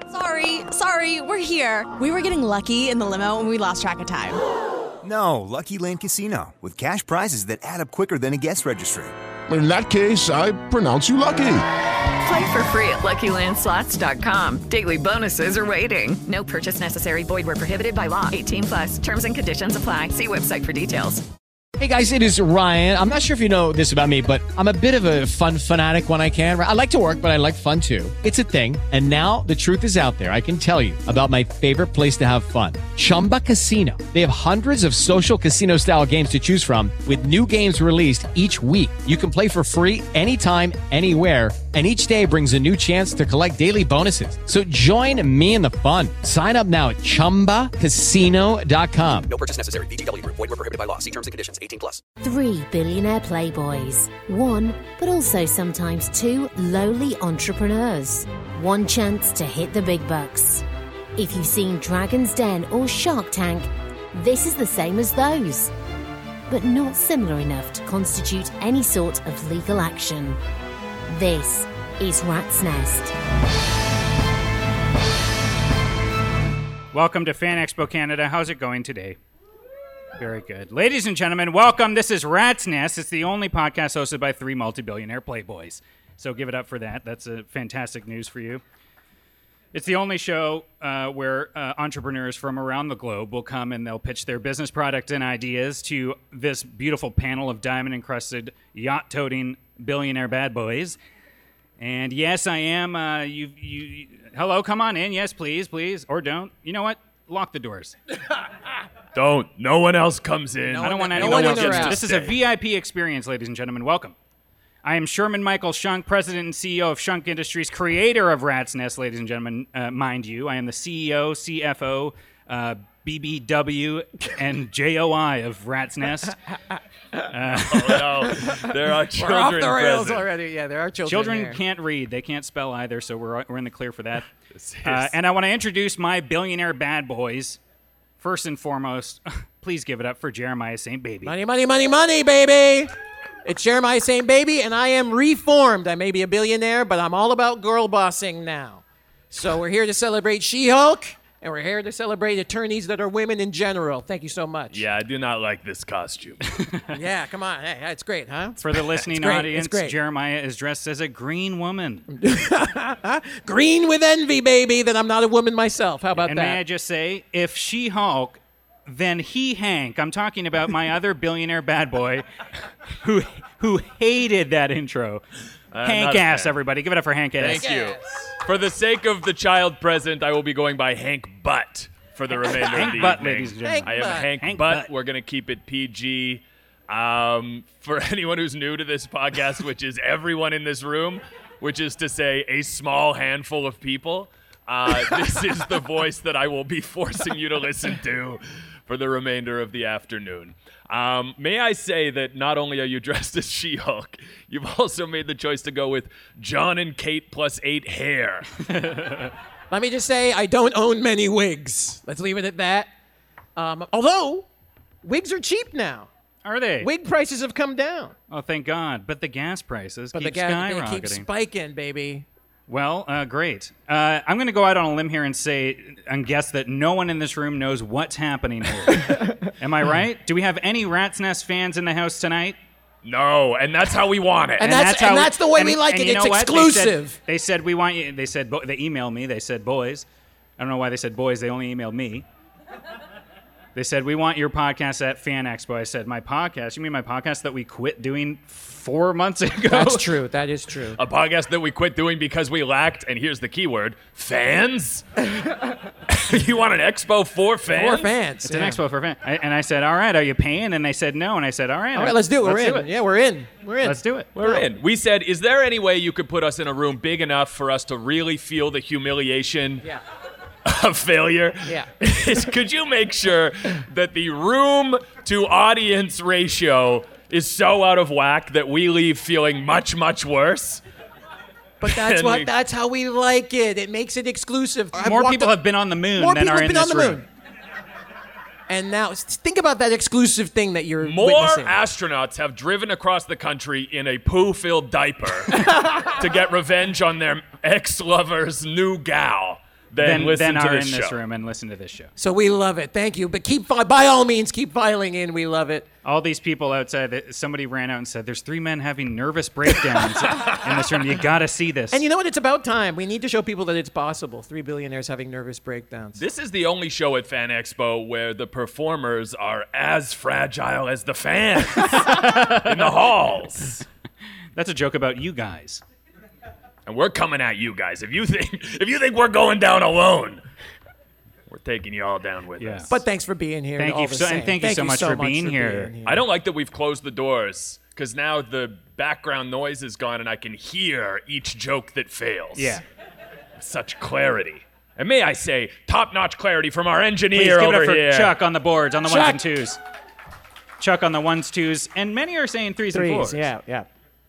Sorry, sorry, we're here. We were getting lucky in the limo and we lost track of time. No, Lucky Land Casino, with cash prizes that add up quicker than a guest registry. In that case, I pronounce you lucky. Play for free at LuckyLandSlots.com. Daily bonuses are waiting. No purchase necessary. Void where prohibited by law. 18 plus. Terms and conditions apply. See website for details. Hey guys, it is Ryan. I'm not sure if you know this about me, but I'm a bit of a fun fanatic when I can. I like to work, but I like fun too. It's a thing. And now the truth is out there. I can tell you about my favorite place to have fun Chumba Casino. They have hundreds of social casino style games to choose from, with new games released each week. You can play for free anytime, anywhere and each day brings a new chance to collect daily bonuses. So join me in the fun. Sign up now at ChumbaCasino.com. No purchase necessary. VGW Group. Void were prohibited by law. See terms and conditions. 18 plus. Three billionaire playboys. One, but also sometimes two lowly entrepreneurs. One chance to hit the big bucks. If you've seen Dragon's Den or Shark Tank, this is the same as those, but not similar enough to constitute any sort of legal action. This is Rat's Nest. Welcome to Fan Expo Canada. How's it going today? Very good. Ladies and gentlemen, welcome. This is Rat's Nest. It's the only podcast hosted by three multi-billionaire playboys. So give it up for that. That's a fantastic news for you. It's the only show uh, where uh, entrepreneurs from around the globe will come and they'll pitch their business product and ideas to this beautiful panel of diamond encrusted, yacht toting billionaire bad boys. And yes, I am. Uh, you, you, you, hello, come on in. Yes, please, please, or don't. You know what? Lock the doors. Don't. No one else comes in. I don't want No anyone one else. gets to This is a stay. VIP experience, ladies and gentlemen. Welcome. I am Sherman Michael Shunk, president and CEO of Shunk Industries, creator of Rat's Nest, ladies and gentlemen. Uh, mind you, I am the E CEO, CFO, uh, BBW, and JOI of Rat's Nest. Oh, no. We're There are off children the rails present. already. Yeah, there are children. Children here. can't read; they can't spell either, so we're we're in the clear for that. This Uh, is- and I want to introduce my billionaire bad boys. First and foremost, please give it up for Jeremiah St. Baby. Money, money, money, money, baby. It's Jeremiah saying, baby, and I am reformed. I may be a billionaire, but I'm all about girl bossing now. So we're here to celebrate She Hulk, and we're here to celebrate attorneys that are women in general. Thank you so much. yeah, I do not like this costume. Yeah, come on. Hey, it's great, huh? For the listening great, it's audience, great. Jeremiah is dressed as a green woman. Green with envy, baby, that I'm not a woman myself. How about and may I that? just say, if she Hulk, then he Hank. I'm talking about my other billionaire bad boy who who hated that intro. Hank not a ass, fan. everybody. Give it up for Hank ass. Thank you. For the sake of the child present, I will be going by Hank Butt for the remainder of the Hank Butt, evening. ladies and gentlemen. I am Butt. Hank, Hank Butt. Butt. We're gonna keep it PG. Um, for anyone who's new to this podcast, which is everyone in this room, which is to say a small handful of people, uh, this is the voice that I will be forcing you to listen to for the remainder of the afternoon. Um, may I say that not only are you dressed as She-Hulk, you've also made the choice to go with John and Kate plus eight hair. Let me just say, I don't own many wigs. Let's leave it at that. Um, although, wigs are cheap now. Are they? Wig prices have come down. Oh, thank God. But the gas prices But keep the guy skyrocketing. gonna keep spiking, baby. Well, uh, great. Uh, I'm going to go out on a limb here and say and guess that no one in this room knows what's happening here. Am I right? Do we have any Rat's Nest fans in the house tonight? No, and that's how we want it. And that's- and that's the way we like it. you It's know what? They exclusive. said- They said, we want you. They said bo- they emailed me. They said boys. I don't know why they said boys. They only emailed me. They said we want your podcast at Fan Expo. I said my podcast. You mean my podcast that we quit doing four months ago? That's true. That is true. a podcast that we quit doing because we lacked, and here's the key word, fans? you want an expo for fans? More Oh, fans. It's an expo for fan. I, and I said, all right, are you paying? And they said no. And I said, all right, All right, let's do it. We're in. it. Yeah, we're in. We're in. Let's do it. We're in. We said, is there any way you could put us in a room big enough for us to really feel the humiliation Yeah. of failure? Yeah. Is- could you make sure that the room to audience ratio is so out of whack that we leave feeling much, much worse? But that's And what. we- That's how we like it. It makes it exclusive. I've More walked people up- have been on the moon More than people are have in been this on the room. moon. And now, think about that exclusive thing that you're More witnessing. astronauts have driven across the country in a poo filled diaper to get revenge on their ex lover's new gal than, Then, then listen to are in this this show. room and listen to this show. so we love it. Thank you. But keep fi- by all means keep filing in. We love it. All these people outside. that- Somebody ran out and said, "There's three men having nervous breakdowns in this room. You gotta see this." And you know what? It's about time. We need to show people that it's possible. Three billionaires having nervous breakdowns. This is the only show at Fan Expo where the performers are as fragile as the fans in the halls. That's a joke about you guys. And we're coming at you guys. If you think if you think we're going down alone, we're taking you all down with Yeah. us. But thanks for being here. Thank all you the so- and same. thank you so much for being here. I don't like that we've closed the doors because now the background noise is gone and I can hear each joke that fails. Yeah. Such clarity. And may I say, top notch clarity from our Please engineer give it over up for here. Chuck on the boards, on the ones Chuck! and twos. Chuck on the ones, twos, and many are saying threes, and Threes. fours. Yeah, yeah.